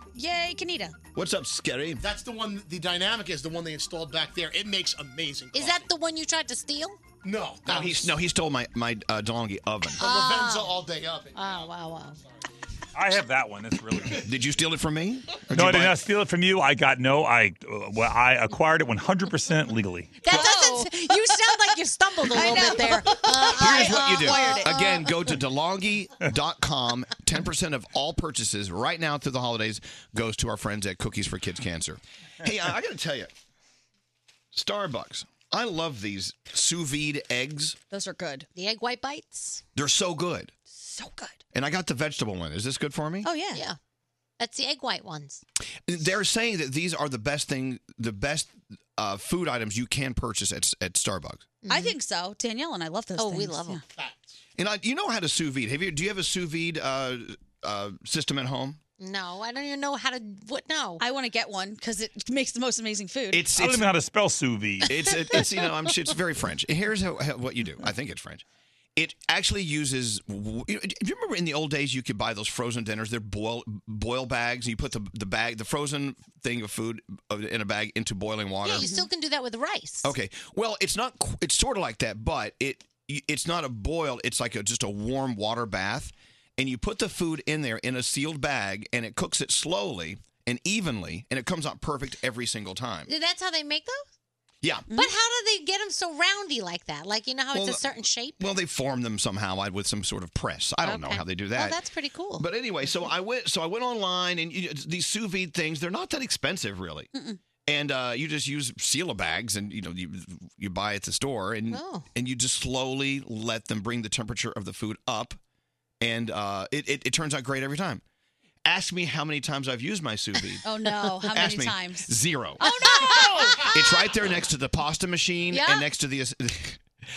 Yay, Kanita. What's up, Scary? That's the one. The dynamic is the one they installed back there. It makes amazing. Is that the one you tried to steal? No, No, he's, no, he stole my, my uh, DeLonghi oven. a Lavenza all day oven. Oh, Ah. wow, wow. I have that one. It's really good. Did you steal it from me? No, I did not steal it from you. I got no. I uh, well, I acquired it 100% legally. That doesn't. You sound like you stumbled a little bit there. Uh, Here's I, what you uh, do. acquired it. Again, go to DeLonghi.com. 10% of all purchases right now through the holidays goes to our friends at Cookies for Kids Cancer. Hey, I, I got to tell you, Starbucks, I love these sous vide eggs. Those are good. The egg white bites. They're so good. So good. And I got the vegetable one. Is this good for me? Oh yeah. Yeah. That's the egg white ones. They're saying that these are the best thing, the best uh, food items you can purchase at, at Starbucks. I think so. Danielle and I love those Oh, we things. love 'em. And I, you know how to sous vide. Have you? Do you have a sous vide uh, uh, system at home? No, I don't even know how to. What? No. I want to get one because it makes the most amazing food. It's, I don't even know how to spell sous vide. It's it's you know I'm, it's very French. Here's how, how what you do. I think it's French. It actually uses. w- You know, do you remember in the old days you could buy those frozen dinners? They're boil boil bags. And you put the the bag, the frozen thing of food uh, in a bag into boiling water. Mm-hmm. Yeah, you still can do that with rice. Okay. Well, it's not. qu- It's sort of like that, but it it's not a boil. It's like a, just a warm water bath, and you put the food in there in a sealed bag, and it cooks it slowly and evenly, and it comes out perfect every single time. That's how they make those. Yeah. Mm-hmm. But how do they get them so roundy like that? Like you know how it's Well, a certain shape. Well, they form them somehow I- with some sort of press. I don't know Okay. how they do Well, that. that's pretty cool. But anyway, so I went. So I went online, and you, these sous vide things—they're not that expensive, really. And uh, you just use Sela bags, and you know you you buy at the store, and Oh. and you just slowly let them bring the temperature of the food up, and uh, it, it it turns out great every time. Ask me how many times I've used my sous vide. Oh, no. How many Ask me. times? Zero. Oh, no. It's right there next to the pasta machine Yeah. and next to the.